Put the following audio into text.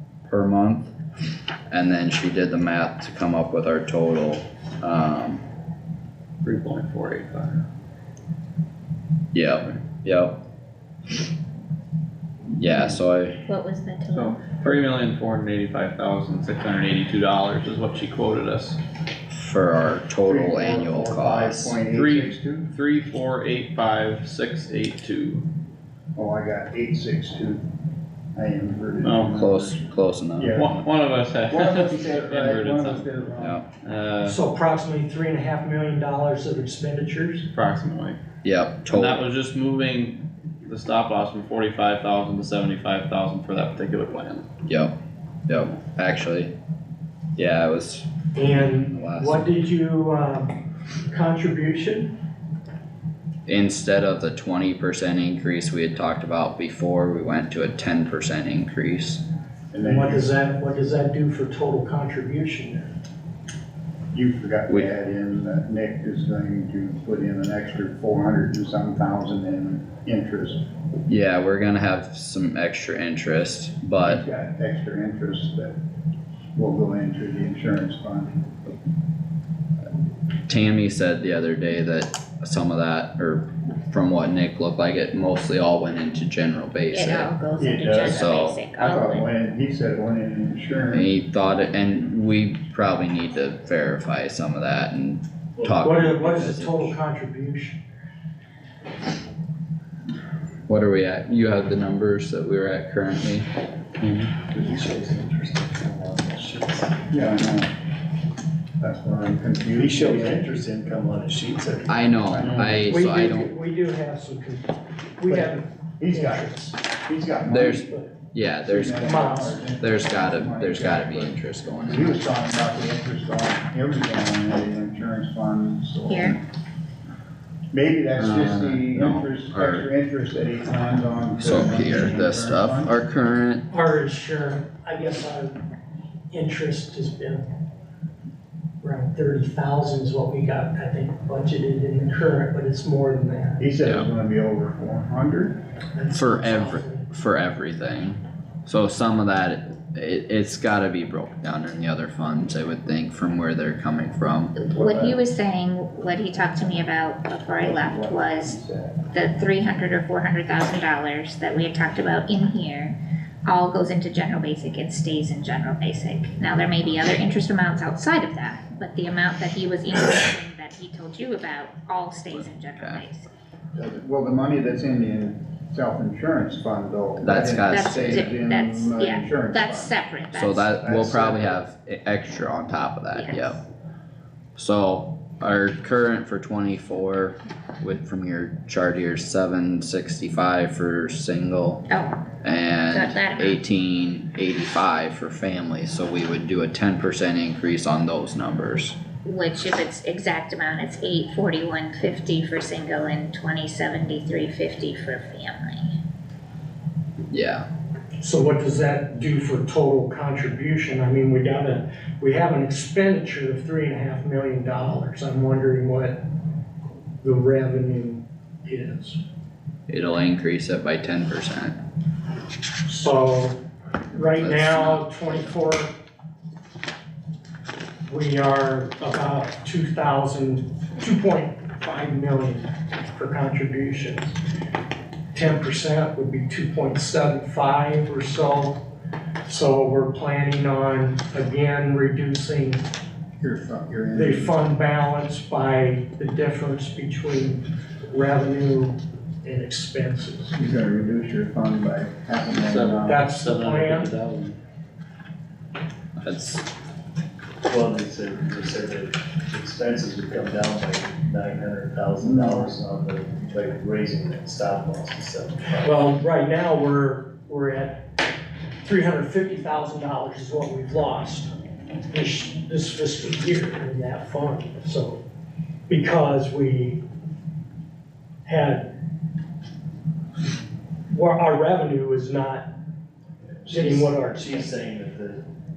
per month. And then she did the math to come up with our total, um, Three point four eight five. yep, yep. Yeah, so I, What was the total? So three million four hundred eighty-five thousand six hundred eighty-two dollars is what she quoted us. for our uh, total annual cost, Three. Three, four, four, Three four eight five six eight two. five, point eight six two? Oh, I got eight, six, two. I inverted. Oh, close, close enough. Yeah. One, one of us had. One of us did it right, inverted one of us something. did it wrong. Yep, Uh, So approximately three and a half million dollars of expenditures. approximately. yep, And that total, was just moving the stop loss from forty-five thousand to seventy-five thousand for that particular plan. yep, yep, actually, yeah, it was And the last. what did you, um, contribution? Instead of the twenty percent increase we had talked about before, we went to a ten percent increase. And And what then does that, what does that do for total contribution then? you forgot We- to add in that Nick is going to put in an extra four hundred and some thousand in interest. Yeah, we're gonna have some extra interest, but He's Got extra interest that will go into the insurance fund. Tammy said the other day that some of that, or from what Nick looked like, it mostly all went into general It basic. all goes It into does. general So, basic, I all thought in. when, he said when in And insurance, he thought, it- and we probably need to verify some of that and talk. What is, what is the total contribution? What are we at? You have the numbers that we were at currently? yeah, I know. That's where I'm confused. He showed interest income on his sheet, so I know, I, We so I do- don't, We do have some, con- we have He's got, he's got money. there's, yeah, there's, Miles. there's gotta, there's gotta be interest going He in. was talking about the interest on everything on the insurance fund, so. Here. Maybe that's just Uh, the no, interest, or- extra interest that he plans on. So putting on here, the this insurance stuff, fund. our current our insurance, I guess our interest has been around thirty thousand is what we got, I think, budgeted in the current, but it's more than that. He said it's gonna be over four hundred. That's- For every- for everything. So some of that, it, it's gotta be broken down in the other funds, I would think, from where they're coming from. What he was saying, what he talked to me about before I left was the three hundred or four hundred thousand dollars that we had talked about in here. All goes into general basic and stays in general basic. Now, there may be other interest amounts outside of that, but the amount that he was increasing that he told you about all stays in general Okay. basic. Well, the money that's in the self-insurance fund though. That's that gotta That's stays di- in that's- the yeah, insurance That's fund. separate, that's. So that, we'll That's- probably have e- extra on top of that, Yes. yep. So our current for twenty-four with, from your chart here, seven sixty-five for single Oh, Got that and amount. eighteen eighty-five for family, so we would do a ten percent increase on those numbers. which if it's exact amount, it's eight forty-one fifty for single and twenty seventy-three fifty for family. Yeah. So what does that do for total contribution? I mean, we got a, we have an expenditure of three and a half million dollars. I'm wondering what the revenue is. It'll increase it by ten percent. So, right That's now, twenty-four, we are about two thousand, two point five million for contributions. Ten percent would be two point seven five or so. So we're planning on, again, reducing Your fund, your the interest. fund balance by the difference between revenue and expenses. You're gonna reduce your fund by half a million So dollars. That's the plan. $750,000. That's, well, they said, they said that expenses would come down by nine hundred thousand dollars on the, like raising that stop loss to seventy-five. Well, right now, we're, we're at three hundred fifty thousand dollars is what we've lost this, this fiscal year in that fund, so, because we had, well, our revenue is not getting what our, She's saying that the,